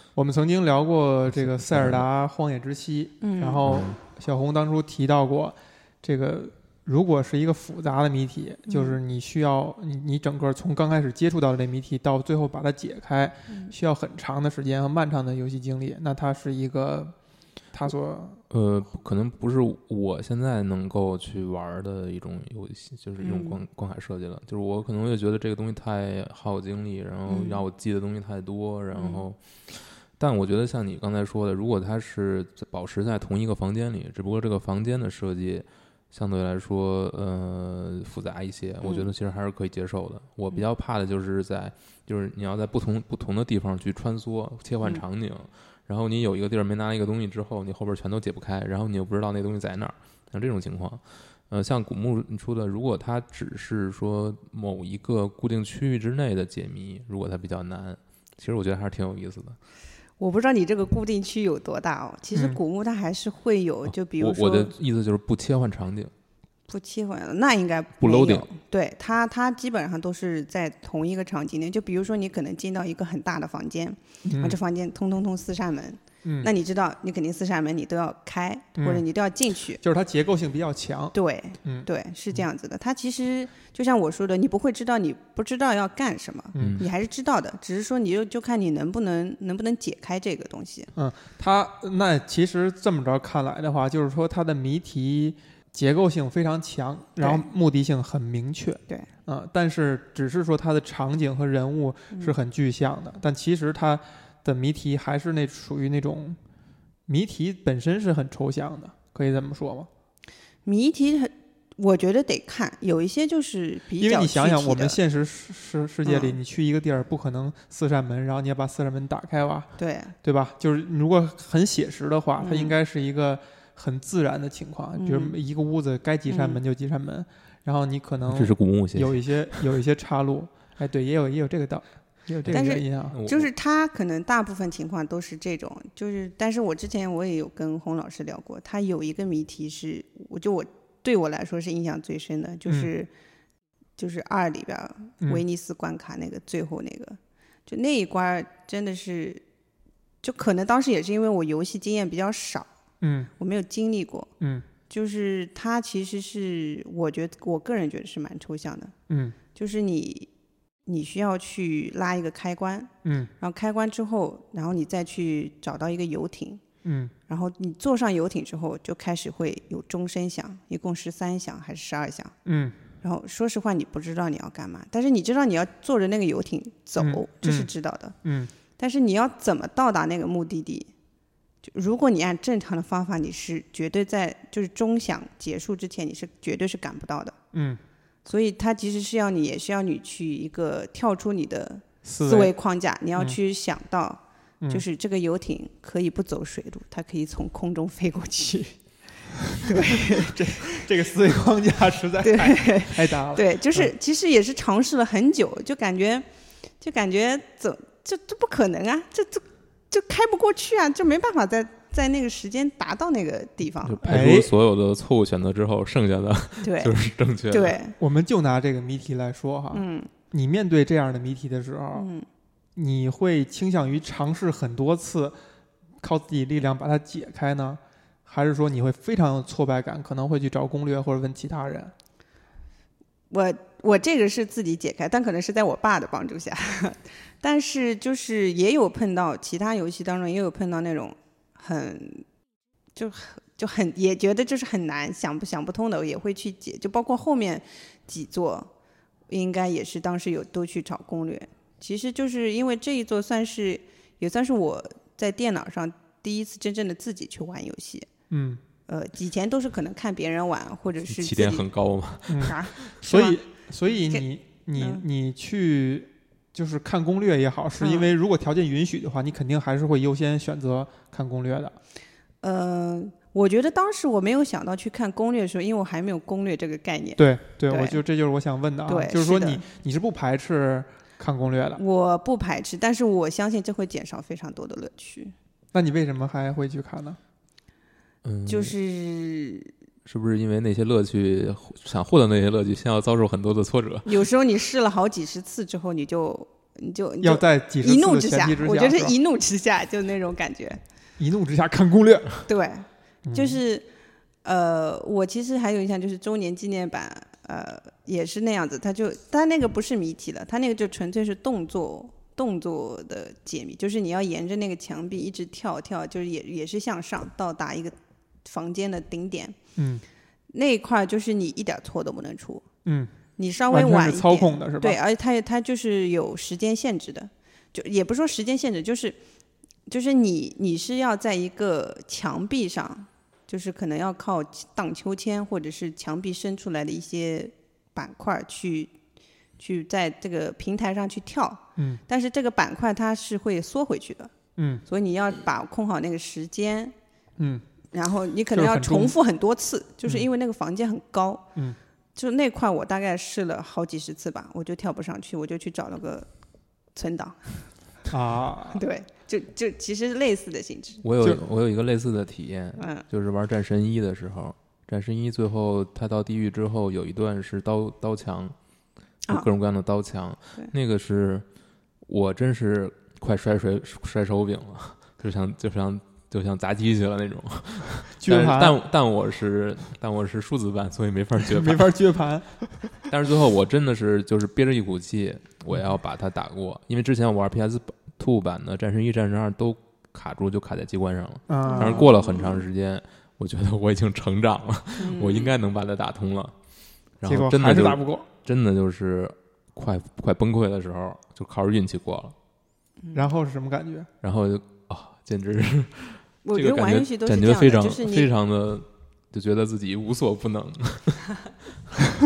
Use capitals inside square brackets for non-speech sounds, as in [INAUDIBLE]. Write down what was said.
我们曾经聊过这个《塞尔达：荒野之息》，嗯然后小红当初提到过，这个如果是一个复杂的谜题，就是你需要你你整个从刚开始接触到的这谜题到最后把它解开，需要很长的时间和漫长的游戏经历，那它是一个它所呃，可能不是我现在能够去玩儿的一种游戏，就是一种嗯关、关卡设计了。就是我可能会觉得这个东西太耗精力，然后嗯让我记的东西太多，然嗯后，但我觉得像你刚才说的，如果它是保持在同一个房间里，只不过这个房间的设计相对来说呃复杂一些，我觉嗯得其实还是可以接受的。我比较怕的就是在就是你要在不同不同的地方去穿梭切换嗯场景。然后你有一个地儿没拿一个东西之后，你后边全都解不开，然后你又不知道那东西在哪儿，像这种情况，呃，像古墓你说的，如果它只是说某一个固定区域之内的解谜，如果它比较难，其实我觉得还是挺有意思的。我不知道你这个固定区有多大哦，其实嗯古墓它还是会有，就比如哦我说我的意思就是不切换场景，不切换，那应该不没有 loading。对它，它基本上都是在同一个场景内。就比如说，你可能进到一个很大的房间，嗯啊，这房间通通通四扇门，嗯，那你知道，你肯定四扇门你都要开，嗯或者你都要进去。就是它结构性比较强，对，嗯对，是这样子的。它其实就像我说的，你不会知道你不知道要干什么，嗯你还是知道的，只是说你就就看你能不能能不能解开这个东西。它那其实这么着看来的话，就是说它的谜题结构性非常强，对然后目的性很明确。对，嗯、但是只是说它的场景和人物是很具象嗯的，但其实它的谜题还是那属于那种谜题本身是很抽象的，可以这么说吗？谜题很，我觉得得看，有一些就是比较因为你具想想，体我们的现实世世世界里，嗯你去一个地儿，不可能四扇门，然后你要把四扇门打开哇，对啊对吧？就是如果很写实的话，它嗯应该是一个很自然的情况，嗯比如一个屋子该几扇门嗯就几扇门，然后你可能这是古墓现象有。一些有一些岔路，哎，对，也有也有这个道，也有这个但是原因啊，我就是他可能大部分情况都是这种，就是，但是我之前我也有跟洪老师聊过，他有一个谜题是，我就我对我来说是印象最深的，就是、就是二里边儿嗯威尼斯关卡那个、最后那个，就那一关儿真的是，就可能当时也是因为我游戏经验比较少，嗯我没有经历过，嗯就是它其实是我觉得我个人觉得是蛮抽象的，嗯就是你你需要去拉一个开关。嗯然后开关之后，然后你再去找到一个游艇，嗯然后你坐上游艇之后，就开始会有钟声响，一共十三响还是十二响。嗯然后说实话，你不知道你要干嘛，但是你知道你要坐着那个游艇走，嗯这是嗯知道的。嗯但是你要怎么到达那个目的地？就如果你按正常的方法，你是绝对在就是钟响结束之前，你是绝对是赶不到的。嗯，所以它其实是要你，也是要你去一个跳出你的思思维框架，你要嗯去想到嗯就是这个游艇可以不走水路，它可以从空中飞过去。这个思维框架实在对太太大了，对，就是其实也是尝试了很久，就感觉就感觉怎这这不可能啊，这这这开不过去啊，就没办法在在那个时间达到那个地方就。排哎除所有的错误选择之后，剩下的啊对就是正确的。，对，我们就拿这个谜题来说哈，嗯你面对这样的谜题的时候，嗯，你会倾向于尝试很多次，靠自己力量把它解开呢，还是说你会非常有挫败感，可能会去找攻略或者问其他人？我我这个是自己解开，但可能是在我爸的帮助下， [LAUGHS] 但是就是也有碰到其他游戏当中也有碰到那种很就很就很也觉得就是很难，想不想不通的也会去解，就包括后面几座，应该也是当时有都去找攻略。其实就是因为这一座算是也算是我在电脑上第一次真正的自己去玩游戏，嗯，呃，以前都是可能看别人玩或者是起自点己很高嘛。啊，所是以吗所以这你你嗯你去就是看攻略也好，是因为如果条件允许的话，你肯定还是会优先选择看攻略的。呃，我觉得当时我没有想到去看攻略的时候，因为我还没有攻略这个概念。对对，我对就这就是我想问的啊对，就是说是的嗯你你是不排斥看攻略的，我不排斥，但是我相信这会减少非常多的乐趣。那你为什么还会去看呢？嗯，就是是不是因为那些乐趣，想获得那些乐趣，先要遭受很多的挫折？有时候你试了好几十次之后，你就你就你要就在几十一次怒的之前下提之，下，我觉得是吧是一怒之下就那种感觉。一怒之下看攻略， [LAUGHS] 对，就嗯是呃，我其实还有印象，就是周年纪念版，呃，也是那样子，它就它那个不是谜题了，它那个就纯粹是动作动作的解谜，就是你要沿着那个墙壁一直跳跳，就是也也是向上到达一个房间的顶点嗯那一块，就是你一点错都不能出，嗯，你稍微完全晚一是操点，控的是吧？对，而且它它就是有时间限制的，就也不是说时间限制，就是就是你你是要在一个墙壁上，就是可能要靠荡秋千或者是墙壁伸出来的一些板块儿去去在这个平台上去跳，嗯，但是这个板块它是会缩回去的，嗯所以你要把控好那个时间，嗯然后你可就能是要很重重复很多次，就是因为那个房间很高，嗯，就那块我大概试了好几十次吧，我就跳不上去，我就去找了个存档，啊， [LAUGHS] 对，就就其实类似的性质，我有就我有一个类似的体验，嗯就是玩战神一的时候，战神一最后他到地狱之后有一段是刀刀墙，有啊各种各样的刀墙，对那个是我真是快摔摔摔手柄了， [LAUGHS] 就想就想就想砸机去了那种。但撅是盘但但我是但我是数字版，所以没法绝没法版。撅 [LAUGHS] 盘，但是最后我真的是就是憋着一股气，我要把它打过，因为之前我玩 PS Two 版的战神一、战神二都卡住，就卡在机关上了。啊，但是过了很长时间，我觉得我已经成长了，[LAUGHS] 嗯我应该能把它打通了。然结后果真还的是就打不过，真的就是快快崩溃的时候，就靠着运气过了。然后是什么感觉？然后就啊，简直是我这觉个得玩游感戏觉都是感这觉样非的，常就是非你常的就觉得自己无所不 [LAUGHS] 能。